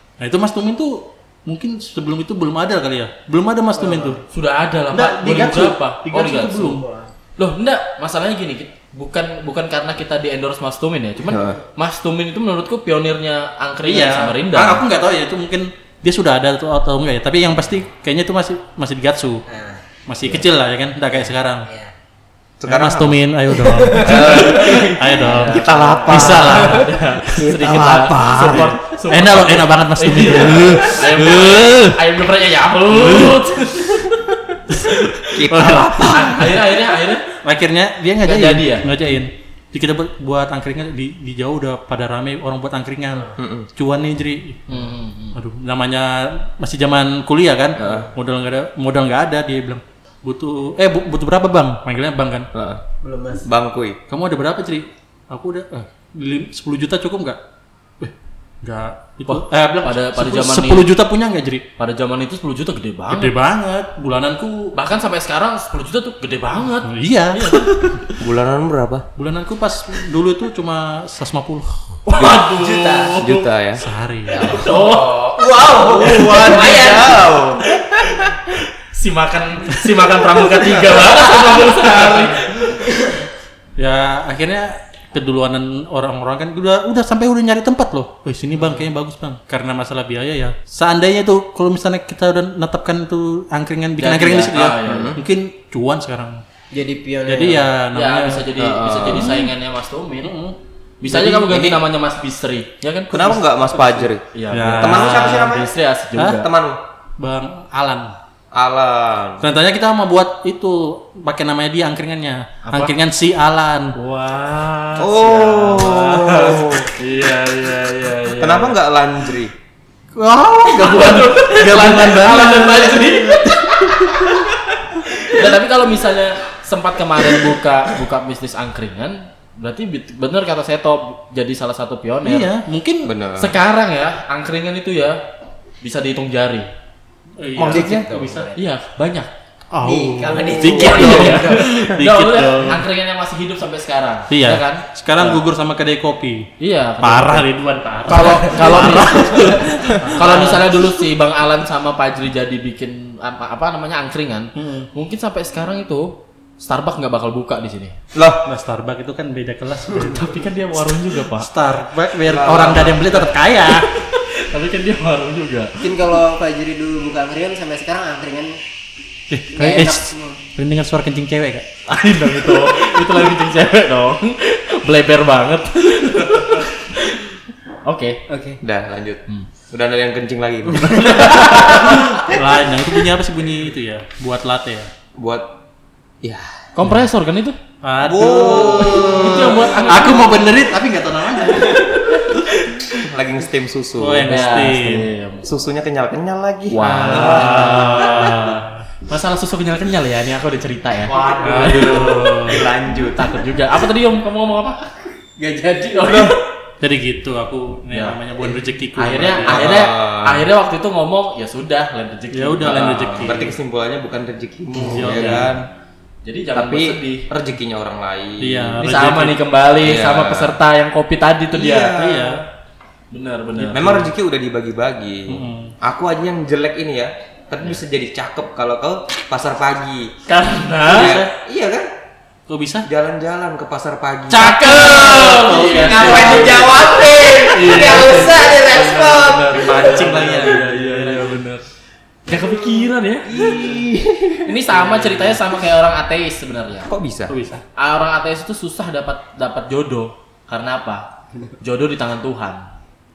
nah itu Mas Tumin tuh mungkin sebelum itu belum ada kali ya, belum ada Mas Tumin tuh. Sudah ada lah Nggak, Pak. di Gatsu. berapa? Di Gatsu itu belum. Loh, enggak. Masalahnya gini, ki- bukan bukan karena kita di endorse Mas Tumin ya, cuman Mas Tumin itu menurutku pionirnya angkringan Iya. Samarinda. Ah, aku nggak tahu ya itu mungkin dia sudah ada atau atau enggak ya. Tapi yang pasti kayaknya itu masih masih di Gatsu. Masih kecil lah ya kan, nggak kayak sekarang. Sekarang Iya. Mas Tumin, ayo dong. ayo dong. Iya. Kita lapar. Bisa lah. sedikit lah support, support. Enak loh, enak banget Mas Tumin. ayam Eh. ayam gepreknya ya Kita lapar. akhirnya akhirnya akhirnya Akhirnya dia ngajain. Nggak jadi ya? Ngajain. Jadi kita buat, buat angkringan di, di jauh udah pada rame orang buat angkringan. Cuan nih jadi. Hmm. Aduh, namanya masih zaman kuliah kan. Modal nggak ada, modal nggak ada dia bilang. Butuh eh bu- butuh berapa, Bang? Panggilnya Bang kan. belum mas Bang Kuy. Kamu ada berapa, Ciri? Aku udah eh, lim- 10 juta cukup nggak? Eh, nggak. Itu eh bilang pada- pada 10 zaman 10 juta punya nggak, Ciri? pada zaman itu 10 juta gede banget Gede banget. Bulananku bahkan sampai sekarang 10 juta tuh gede banget Iya. Bulanan berapa? Bulananku pas dulu itu cuma 150 waduh juta Juta ya. sehari. lumayan si makan si makan pramuka tiga banget sama sekali ya akhirnya keduluanan orang-orang kan udah udah sampai udah nyari tempat loh. Wih sini bang kayaknya bagus bang. Karena masalah biaya ya. Seandainya tuh kalau misalnya kita udah netapkan itu angkringan bikin Jadi angkringan ya, di situ ya, ah, iya. mungkin cuan sekarang. jadi pionir Jadi ya ya namanya Eh, bisa jadi bisa jadi saingannya mas Tomin bisa aja kamu ganti namanya mas Bisri ya kan Kenapa nggak Mas Pajer? Iya. Ya. Teman lu siapa sih namanya? Bisri asik Hah? juga Teman lu? Bang Alan. Alan. Ternyata kita mau buat itu pakai namanya dia angkringannya. Angkringan si Alan. wah Oh. iya iya iya iya Kenapa nggak Landry? Wow, gabungan gabungan Alan banget. dan Bali sendiri. Nah, tapi kalau misalnya sempat kemarin buka buka bisnis angkringan, berarti bit- bener kata Seto jadi salah satu pionir. Iya, mungkin Bener. Sekarang ya, angkringan itu ya bisa dihitung jari. Iya. Ojeknya? bisa. Iya, banyak. Oh. Nih, kalau di- dikit Iya, dong. iya. Nah, Dikit maksudnya dong. Angkringan yang masih hidup sampai sekarang. Iya. ya kan? Sekarang gugur sama kedai kopi. Iya. Parah Ridwan, parah. Kalau kalau kalau misalnya dulu si Bang Alan sama Pajri jadi bikin apa, apa namanya angkringan, Hmm. mungkin sampai sekarang itu Starbucks nggak bakal buka di sini. Loh, Nah, Starbucks itu kan beda kelas. Tapi kan dia warung juga pak. Starbucks biar orang dari yang beli tetap kaya. Tapi kan dia warung juga. mungkin kalau Pak Jiri dulu buka angkringan sampai sekarang angkringan eh, Nggak kayak- eh, enak shh, semua. dengan suara kencing cewek, Kak. Ayo dong itu, itu lagi kencing cewek dong. Bleber banget. Oke. oke udah lanjut. Udah ada yang kencing lagi. Lain, yang itu bunyi apa sih bunyi itu ya? Buat latte ya. Buat ya. Kompresor kan itu? Aduh. Itu yang buat angin. Aku mau benerin tapi nggak tahu namanya. Lagi nge-steam susu. Oh, yang Ya, steam. steam. Susunya kenyal-kenyal lagi. Ah. Wah. Masalah susu kenyal-kenyal ya, ini aku udah cerita ya. Aduh. Dilanjut. Takut juga. Apa tadi Om? Kamu ngomong apa? gak jadi Jadi gitu aku ini Ya. namanya bukan rezekiku. Akhirnya, Berarti. akhirnya, akhirnya waktu itu ngomong ya sudah, lain rezeki. ya udah lain Ah. rezeki. Berarti kesimpulannya bukan rezekimu, Iya, ya iya. kan? Jadi jangan Tapi bersedih. rezekinya orang lain. Iya. Ini rezeki. sama nih kembali Iya. sama peserta yang kopi tadi tuh dia. Iya. Benar, benar. Memang rezeki udah dibagi-bagi. Aku aja yang jelek ini ya, tapi bisa jadi cakep kalau ke pasar pagi. Karena Iya, iya kan? Kok bisa? Jalan-jalan ke pasar pagi. cakep. Iya, ngapain dijawabin nggak usah direspon Mancing lagi ya. Iya, iya, benar. Gak kepikiran ya. Ini sama ceritanya sama kayak orang ateis sebenarnya. Kok bisa? Kok bisa? Orang ateis itu susah dapat dapat jodoh. Karena apa? Jodoh di tangan Tuhan.